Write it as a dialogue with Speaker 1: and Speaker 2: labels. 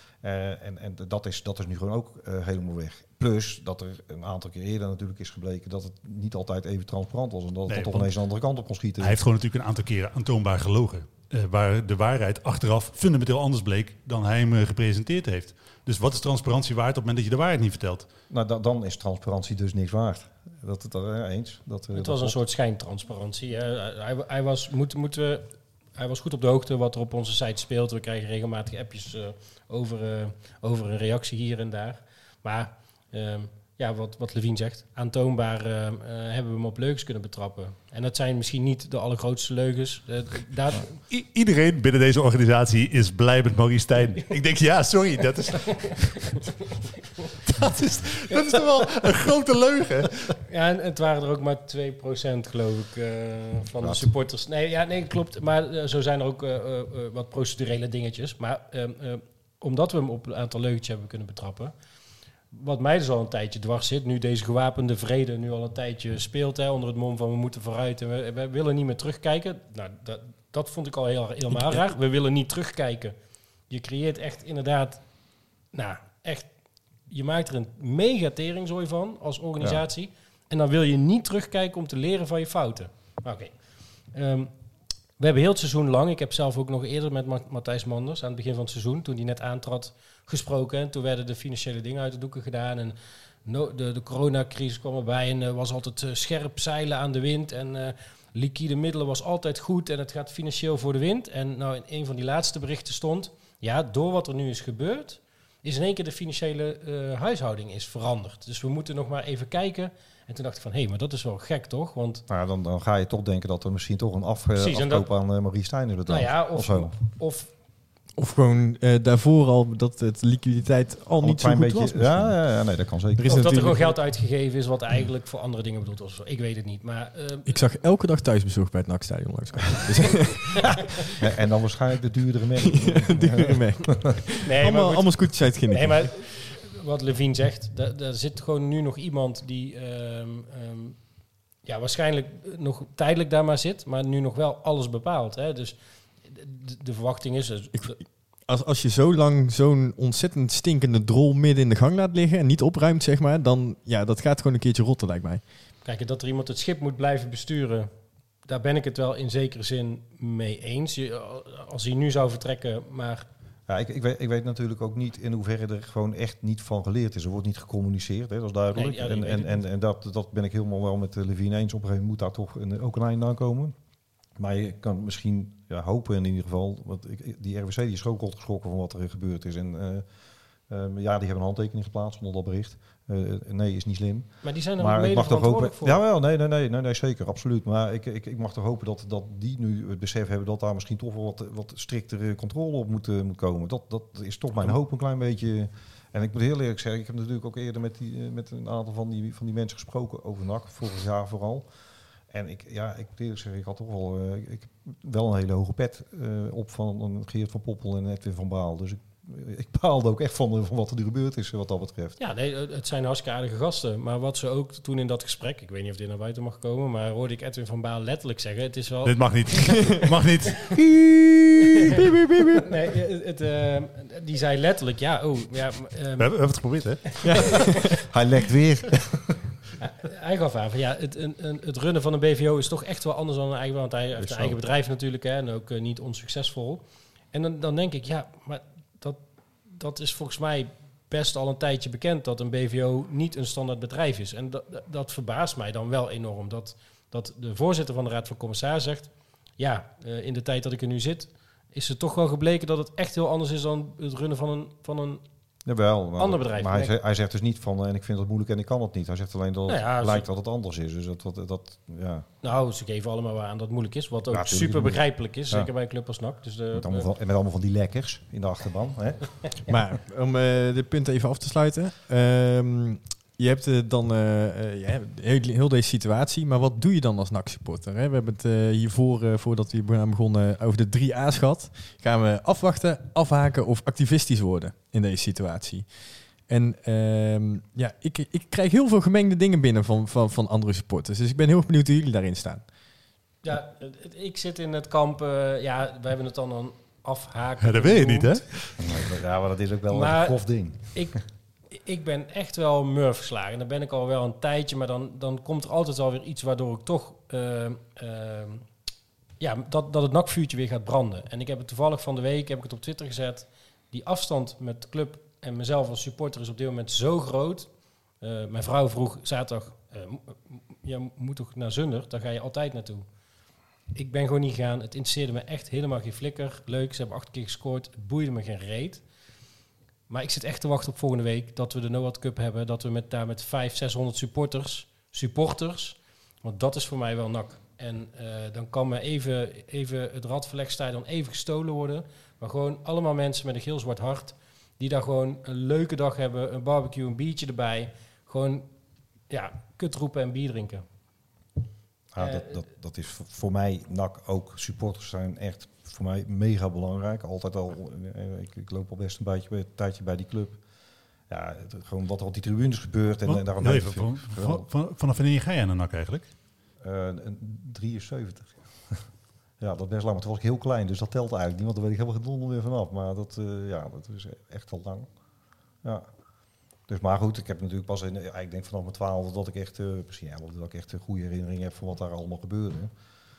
Speaker 1: En en dat, is, dat is nu gewoon ook helemaal weg. Plus dat er een aantal keer eerder natuurlijk is gebleken dat het niet altijd even transparant was. En dat het
Speaker 2: Nee,
Speaker 1: toch ineens een andere kant op kon schieten.
Speaker 2: Hij heeft gewoon natuurlijk een aantal keren aantoonbaar gelogen. Eh, waar de waarheid achteraf fundamenteel anders bleek dan hij hem eh, gepresenteerd heeft. Dus wat is transparantie waard op het moment dat je de waarheid niet vertelt?
Speaker 1: Nou, da- dan is transparantie dus niks waard. Dat het er eens. Dat, eh,
Speaker 3: het
Speaker 1: dat
Speaker 3: was een soort schijntransparantie. hè. Hij, hij, was, moet, moeten we, hij was goed op de hoogte wat er op onze site speelt. We krijgen regelmatig appjes eh, over, eh, over een reactie hier en daar. Maar ehm, ja, wat, wat Levine zegt, aantoonbaar eh, eh, hebben we hem op leugens kunnen betrappen. En dat zijn misschien niet de allergrootste leugens. Eh, daar,
Speaker 2: I- iedereen binnen deze organisatie is blij met Maurice Stijn. Ik denk, ja, sorry, dat is... dat, is dat is toch wel een grote leugen?
Speaker 3: Ja, en het waren er ook maar 2% geloof ik eh, van de supporters. Nee, ja, nee, klopt. Maar zo zijn er ook eh, eh, eh, wat procedurele dingetjes. Maar ehm, eh, omdat we hem op een aantal leugentjes hebben kunnen betrappen. Wat mij dus al een tijdje dwars zit, nu deze gewapende vrede nu al een tijdje speelt, hè, onder het mom van we moeten vooruit en we, we willen niet meer terugkijken. Nou, dat, dat vond ik al heel, helemaal raar. We willen niet terugkijken. Je creëert echt inderdaad, nou, echt, je maakt er een mega teringzooi van als organisatie. En dan wil je niet terugkijken om te leren van je fouten. Oké. Ehm, we hebben heel het seizoen lang, ik heb zelf ook nog eerder met Ma- Matthijs Manders aan het begin van het seizoen, toen hij net aantrad, gesproken. En toen werden de financiële dingen uit de doeken gedaan. En no- de, de coronacrisis kwam erbij en er was altijd eh, scherp zeilen aan de wind. En eh, liquide middelen was altijd goed en het gaat financieel voor de wind. En nou, in een van die laatste berichten stond, ja, door wat er nu is gebeurd, is in één keer de financiële eh, huishouding is veranderd. Dus we moeten nog maar even kijken. En toen dacht ik van, hé, hey, maar dat is wel gek toch? Want
Speaker 1: Nou, ja, dan, dan ga je toch denken dat er misschien toch een af, eh,
Speaker 3: Precies,
Speaker 1: afkoop
Speaker 3: dat-
Speaker 1: aan eh, Marie Stijn betaald.
Speaker 3: nou ja,
Speaker 1: of,
Speaker 3: of,
Speaker 1: zo.
Speaker 3: of
Speaker 4: Of gewoon eh, daarvoor al dat het liquiditeit al niet zo goed was.
Speaker 1: beetje.
Speaker 4: misschien.
Speaker 1: Ja, ja, ja, nee, dat kan zeker.
Speaker 4: Er is
Speaker 3: Of dat er gewoon geld uitgegeven is wat eigenlijk voor andere dingen bedoeld was. Ik weet het niet. Maar eh,
Speaker 4: Ik zag elke dag thuisbezorgd bij het NAC-stadion langskomen. Dus
Speaker 1: Ja, en dan waarschijnlijk de duurdere merk.
Speaker 4: die mee.
Speaker 3: nee,
Speaker 4: allemaal,
Speaker 3: maar goed.
Speaker 4: allemaal scootjes uit het
Speaker 3: nee, maar wat Levine zegt, daar, daar zit gewoon nu nog iemand die ehm, ehm, ja, waarschijnlijk nog tijdelijk daar maar zit, maar nu nog wel alles bepaalt. Hè? Dus de, de verwachting is... dus-
Speaker 4: Ik- Als, als je zo lang zo'n ontzettend stinkende drol midden in de gang laat liggen en niet opruimt, zeg maar, dan ja, dat gaat gewoon een keertje rotten, lijkt mij.
Speaker 3: Kijk, dat er iemand het schip moet blijven besturen, daar ben ik het wel in zekere zin mee eens. Je, als hij nu zou vertrekken, maar
Speaker 1: Ja, ik, ik, weet, ik weet natuurlijk ook niet in hoeverre er gewoon echt niet van geleerd is. Er wordt niet gecommuniceerd, hè, dat is duidelijk.
Speaker 3: Nee, ja, je
Speaker 1: en en, en, dat, dat ben ik helemaal wel met Levine eens. Op een gegeven moment moet daar toch een, ook een einde aan komen. Maar je kan misschien ja, hopen in ieder geval. Want ik, die RWC die is ook geschrokken van wat er gebeurd is. En eh, ehm, ja, die hebben een handtekening geplaatst onder dat bericht. Eh, nee, is niet slim.
Speaker 3: Maar die zijn er
Speaker 1: Maar ik
Speaker 3: mede
Speaker 1: mag toch hopen.
Speaker 3: voor.
Speaker 1: Ja, wel, nee, nee, nee, nee, nee, zeker, absoluut. Maar ik, ik, ik mag toch hopen dat, dat die nu het besef hebben dat daar misschien toch wel wat, wat striktere controle op moet, eh, moet komen. Dat, dat is toch mijn hoop een klein beetje. En ik moet heel eerlijk zeggen, ik heb natuurlijk ook eerder met, die, met een aantal van die, van die mensen gesproken over NAC, vorig jaar vooral. En ik, ja, ik moet eerlijk zeggen, ik had toch wel, eh, ik heb wel een hele hoge pet eh, op van een Geert van Poppel en Edwin van Baal. Dus ik, ik baalde ook echt van, van wat er nu gebeurd is, wat dat betreft.
Speaker 3: Ja, nee, het zijn hartstikke aardige gasten. Maar wat ze ook toen in dat gesprek, ik weet niet of dit naar buiten mag komen, maar hoorde ik Edwin van Baal letterlijk zeggen: Het is wel.
Speaker 2: Dit mag niet. mag niet.
Speaker 3: nee, het, het, eh, die zei letterlijk: Ja, oh, ja. ehm,
Speaker 2: We hebben, we hebben het geprobeerd, hè?
Speaker 1: Hij lekt weer.
Speaker 3: Hij gaf aan van ja, het, een, een, het runnen van een BVO is toch echt wel anders dan een eigen, want hij heeft een eigen bedrijf natuurlijk hè, en ook eh, niet onsuccesvol. En dan, dan denk ik, ja, maar dat, dat is volgens mij best al een tijdje bekend dat een BVO niet een standaard bedrijf is. En dat, dat- dat verbaast mij dan wel enorm. Dat, dat de voorzitter van de Raad van Commissarissen zegt, ja, eh, in de tijd dat ik er nu zit, is het toch wel gebleken dat het echt heel anders is dan het runnen van een, van een
Speaker 1: Jawel, maar,
Speaker 3: Ander bedrijf,
Speaker 1: maar hij, zegt, hij zegt dus niet van, eh, en ik vind het moeilijk en ik kan het niet. Hij zegt alleen dat het
Speaker 3: Nou ja,
Speaker 1: lijkt dat het anders is. Dus dat, dat, dat ja,
Speaker 3: Nou, ze geven allemaal aan dat het moeilijk is. Wat ook
Speaker 1: Ja,
Speaker 3: super begrijpelijk is.
Speaker 1: Ja.
Speaker 3: Zeker bij een club als NAC. Dus de,
Speaker 1: met, allemaal van, en met allemaal van die lekkers in de achterban. Hè?
Speaker 4: Maar om eh dit punt even af te sluiten. ehm, je hebt eh, dan eh, eh, ja, heel, heel deze situatie, maar wat doe je dan als NAC-supporter? hè? We hebben het eh, hiervoor, eh, voordat we hier aan begonnen, over de drie A's gehad. Gaan we afwachten, afhaken of activistisch worden in deze situatie? En ehm, ja, ik, ik krijg heel veel gemengde dingen binnen van, van, van andere supporters. Dus ik ben heel erg benieuwd hoe jullie daarin staan.
Speaker 3: ja, ik zit in het kamp. eh, ja, we hebben het dan een afhaken.
Speaker 2: Ja, dat weet je niet, hè?
Speaker 1: Ja, maar dat is ook wel
Speaker 3: Maar-
Speaker 1: een grof ding.
Speaker 3: Ik, ik ben echt wel murf geslagen. En dan ben ik al wel een tijdje. Maar dan, dan komt er altijd wel weer iets waardoor ik toch... eh, eh, ja, dat, dat het nakvuurtje weer gaat branden. En ik heb het toevallig van de week heb ik het op Twitter gezet. Die afstand met de club en mezelf als supporter is op dit moment zo groot. Eh, mijn vrouw vroeg zaterdag, je moet toch naar Zunder? Daar ga je altijd naartoe. Ik ben gewoon niet gegaan. Het interesseerde me echt helemaal geen flikker. Leuk, ze hebben acht keer gescoord. Het boeide me geen reet. Maar ik zit echt te wachten op volgende week dat we de Noord Cup hebben. Dat we met, daar met 500, 600 supporters, supporters, want dat is voor mij wel nak. En eh, dan kan me even, even het Radverlegstadion even gestolen worden. Maar gewoon allemaal mensen met een geel-zwart hart. Die daar gewoon een leuke dag hebben. Een barbecue, een biertje erbij. Gewoon, ja, kut roepen en bier drinken.
Speaker 1: Ja,
Speaker 3: Eh,
Speaker 1: dat, dat, dat is voor- voor mij, NAC ook, supporters zijn echt voor mij mega belangrijk. Altijd al, eh, ik, ik loop al best een, beetje, een tijdje bij die club. Ja, het- gewoon wat er op die tribunes gebeurt. En,
Speaker 2: Want-
Speaker 1: en daarom
Speaker 2: even,
Speaker 1: het
Speaker 2: van, van- van- vanaf wanneer ga jij naar NAC eigenlijk?
Speaker 1: Eh, een 73. ja, dat is best lang. Maar toen was ik heel klein, dus dat telt eigenlijk niet. Want daar weet ik helemaal gedonder weer vanaf. Maar dat, eh, ja, dat is echt al lang. Ja. Dus maar goed, ik heb natuurlijk pas in, ik denk vanaf mijn twaalfde dat ik echt, eh misschien ja, dat ik echt een goede herinnering heb van wat daar allemaal gebeurde.